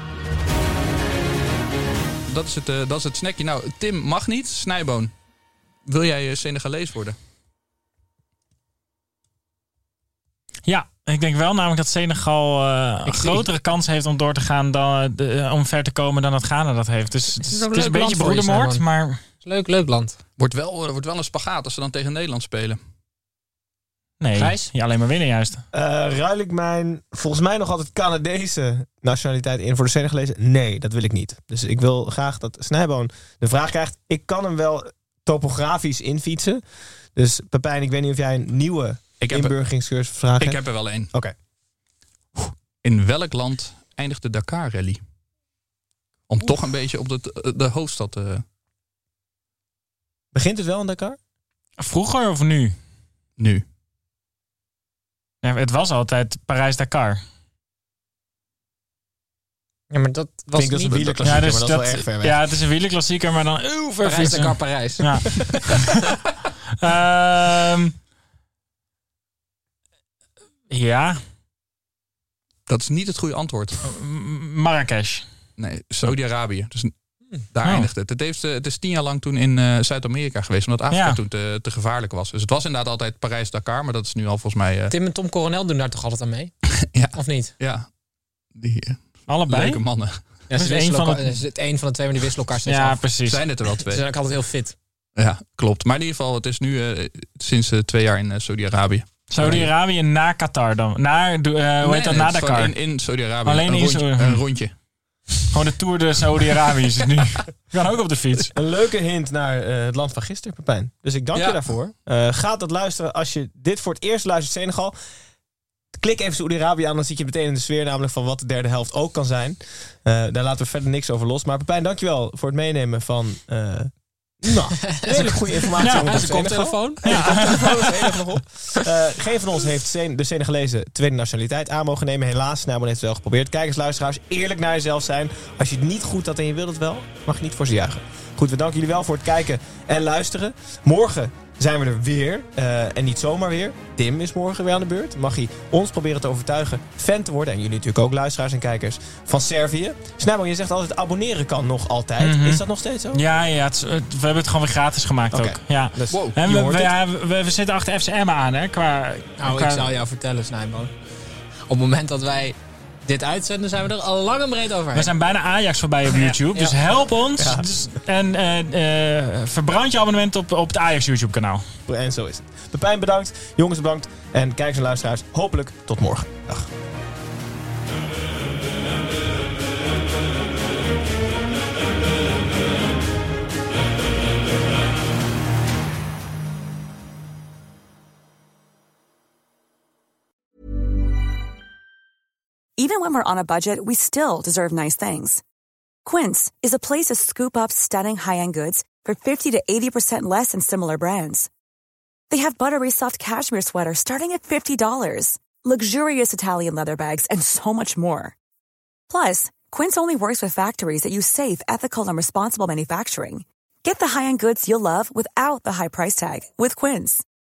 Dat is het, eh, dat is het snackje. Nou, Tim mag niet. Snijboon, wil jij eh, Senegalees worden? Ja, ik denk wel namelijk dat Senegal eh, een Ik- grotere kans heeft om door te gaan dan eh, de- eh, om ver te komen dan dat Ghana dat heeft. Dus het is is, ook het is een een leuk land beetje voor je, broedermoord, Simon. maar Leuk, leuk land. Wordt wel, eh, wordt wel een spagaat als ze dan tegen Nederland spelen. nee, Gijs? Ja, alleen maar winnen juist. Eh, ruil ik mijn, volgens mij nog altijd Canadese nationaliteit in voor de Senegalese? Nee, dat wil ik niet. Dus ik wil graag dat Snijboon de vraag krijgt. Ik kan hem wel topografisch infietsen. Dus Pepijn, ik weet niet of jij een nieuwe Ik heb, er- inburgingscursus vraagt. ik heb er wel één. Oké. In welk land eindigt de Dakar-rally? Om toch een beetje op de, de hoofdstad eh, te... Begint het wel in Dakar? Vroeger of nu? Nu. Ja, het was altijd Parijs-Dakar. Ja, maar dat was ik dat is een niet... wielerklassieker, dus maar dat is wel erg ver weg. ja, het is een wielerklassieker, maar dan heel ver Parijs, fietsen. Dakar, Parijs. Ja. Ehm, ja, Dat is niet het goede antwoord. M- Marrakesh. Nee, Saudi-Arabië. Dus daar Oh. eindigt het. Het, heeft, eh, het is tien jaar lang toen in eh, Zuid-Amerika geweest, omdat Afrika Ja. toen te, te gevaarlijk was. Dus het was inderdaad altijd Parijs-Dakar, maar dat is nu al volgens mij. eh, Tim en Tom Coronel doen daar toch altijd aan mee? Ja. Of niet? ja, die eh, Allebei? leuke mannen. Ja, is ze wisselen één van elkaar- de- eh, ze- het een van de twee, maar die wisselen elkaar steeds ja, af. Dus precies. Zijn het er wel Ze twee? zijn ook altijd heel fit. Ja, klopt. Maar in ieder geval, het is nu eh, sinds eh, twee jaar in eh, Saudi-Arabië. Saudi-Arabië na Qatar dan. Naar, doe- eh, hoe Nee, heet dat? nee, na het is Dakar. gewoon In, in Saudi-Arabië. Alleen een, in rondje, Saudi- een rondje. Gewoon de Tour de Saudi-Arabië is het nu. We gaan ook op de fiets. Een leuke hint naar eh, het land van gisteren, Pepijn. Dus ik dank Ja. je daarvoor. Eh, ga dat luisteren als je dit voor het eerst luistert, Senegal. Klik even Saoedi-Arabië aan, dan zit je meteen in de sfeer namelijk van wat de derde helft ook kan zijn. Eh, daar laten we verder niks over los. Maar Pepijn, dankjewel voor het meenemen van... eh nou, redelijk goede informatie Ja, over Hij is een Senegal. koptelefoon. Volgens mij nog nog op. Eh, geen van ons heeft Sen- de Senegalese tweede nationaliteit aan mogen nemen. Helaas, Snijboon heeft het wel geprobeerd. Kijkers, luisteraars, eerlijk naar jezelf zijn. Als je het niet goed had en je wilt het wel, mag je niet voor ze juichen. Goed, we danken jullie wel voor het kijken en luisteren. Morgen zijn we er weer. eh, en niet zomaar weer. Tim is morgen weer aan de beurt. Mag hij ons proberen te overtuigen fan te worden. En jullie natuurlijk ook, luisteraars en kijkers van Servië. Snijboon, je zegt altijd abonneren kan nog altijd. Mhm. Is dat nog steeds zo? Ja, ja het is- het- we hebben het gewoon weer gratis gemaakt Oké. ook. Ja. Dus, Wow. En je we, hoort we, het. ja, we, we zitten achter FCM aan, hè? Qua, Nou, qua- ik zou jou vertellen, Snijboon. Op het moment dat wij dit uitzenden, zijn we er al lang en breed over. We zijn bijna Ajax voorbij op YouTube, ja. dus help ons. Dus- en eh, eh, verbrand je abonnement op, op het Ajax YouTube kanaal. En zo is het. Pepijn bedankt, jongens bedankt en kijkers en luisteraars hopelijk tot morgen. Dag. Even when we're on a budget, we still deserve nice things. Quince is a place to scoop up stunning high-end goods for 50 to 80% less than similar brands. They have buttery soft cashmere sweaters starting at $50, luxurious Italian leather bags, and so much more. Plus, Quince only works with factories that use safe, ethical, and responsible manufacturing. Get the high-end goods you'll love without the high price tag with Quince.